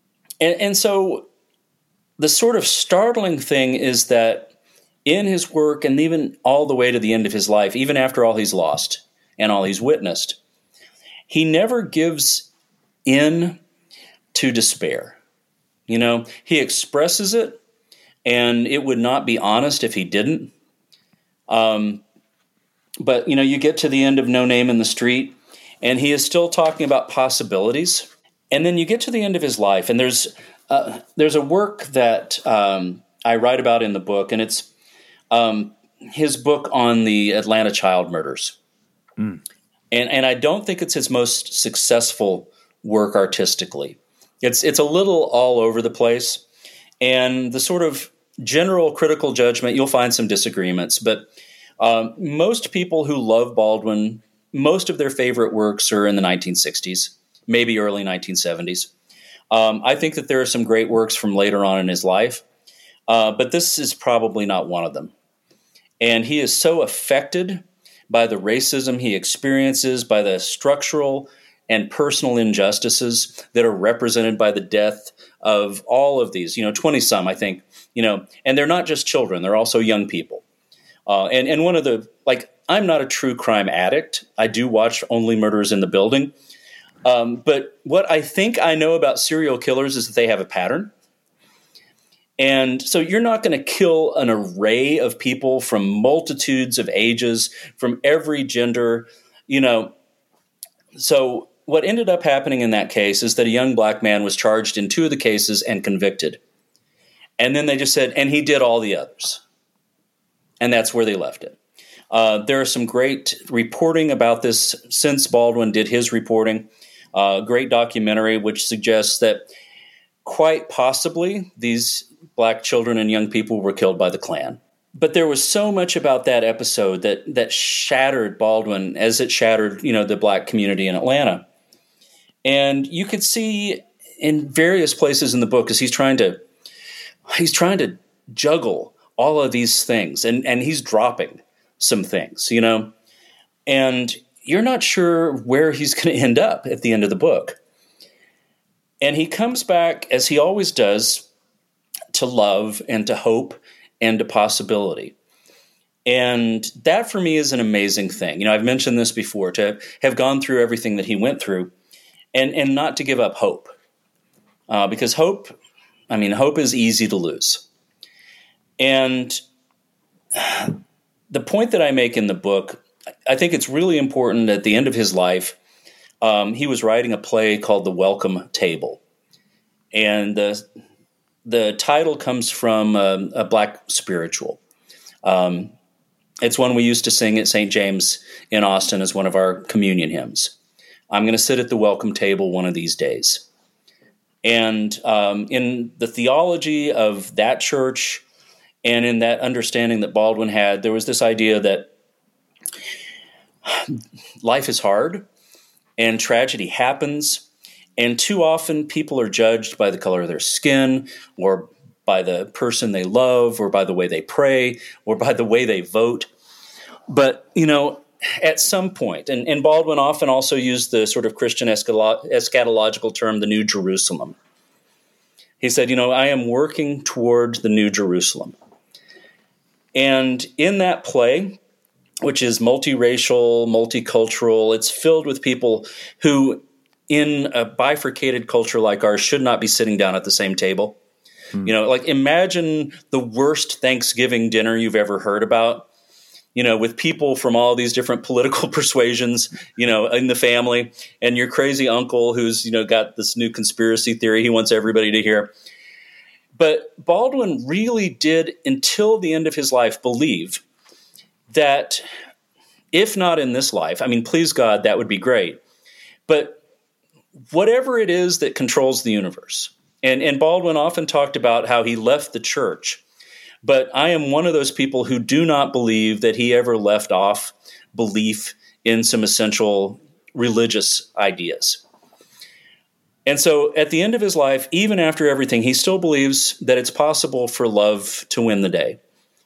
and, and so the sort of startling thing is that in his work and even all the way to the end of his life, even after all he's lost and all he's witnessed, he never gives in to despair. You know, he expresses it, and it would not be honest if he didn't. Um, but, you know, you get to the end of No Name in the Street, and he is still talking about possibilities. And then you get to the end of his life, and there's uh, there's a work that um, I write about in the book, and it's um, his book on the Atlanta child murders. Mm. And and I don't think it's his most successful work artistically. It's it's a little all over the place, and the sort of general critical judgment you'll find some disagreements, but um, most people who love Baldwin, most of their favorite works are in the 1960s, maybe early 1970s. Um, I think that there are some great works from later on in his life, uh, but this is probably not one of them. And he is so affected by the racism he experiences, by the structural and personal injustices that are represented by the death of all of these, you know, 20 some, I think, you know, and they're not just children, they're also young people. Uh, and, and one of the, like, I'm not a true crime addict. I do watch Only Murders in the Building, Um, but what I think I know about serial killers is that they have a pattern. And so you're not going to kill an array of people from multitudes of ages, from every gender, you know. So what ended up happening in that case is that a young black man was charged in two of the cases and convicted. And then they just said, and he did all the others. And that's where they left it. Uh, there is some great reporting about this since Baldwin did his reporting. Uh, great documentary which suggests that quite possibly these black children and young people were killed by the Klan. But there was so much about that episode that that shattered Baldwin as it shattered, you know, the black community in Atlanta. And you could see in various places in the book as he's trying to he's trying to juggle all of these things and and he's dropping some things, you know. And you're not sure where he's going to end up at the end of the book. And he comes back, as he always does, to love and to hope and to possibility. And that for me is an amazing thing. You know, I've mentioned this before to have gone through everything that he went through and, and not to give up hope. Uh, because hope, I mean, hope is easy to lose. And the point that I make in the book I think it's really important at the end of his life, um, he was writing a play called The Welcome Table. And the, the title comes from a, a black spiritual. Um, it's one we used to sing at St. James in Austin as one of our communion hymns. I'm going to sit at the welcome table one of these days. And um, in the theology of that church and in that understanding that Baldwin had, there was this idea that life is hard and tragedy happens. And too often people are judged by the color of their skin or by the person they love or by the way they pray or by the way they vote. But, you know, at some point, and, and Baldwin often also used the sort of Christian eschatological term, the New Jerusalem. He said, You know, I am working toward the New Jerusalem. And in that play, which is multiracial, multicultural. It's filled with people who, in a bifurcated culture like ours, should not be sitting down at the same table. Mm. You know, like imagine the worst Thanksgiving dinner you've ever heard about. You know, with people from all these different political persuasions, you know, in the family, and your crazy uncle who's, you know, got this new conspiracy theory he wants everybody to hear. But Baldwin really did, until the end of his life, believe that if not in this life, I mean, please God, that would be great. But whatever it is that controls the universe, and, and Baldwin often talked about how he left the church, but I am one of those people who do not believe that he ever left off belief in some essential religious ideas. And so at the end of his life, even after everything, he still believes that it's possible for love to win the day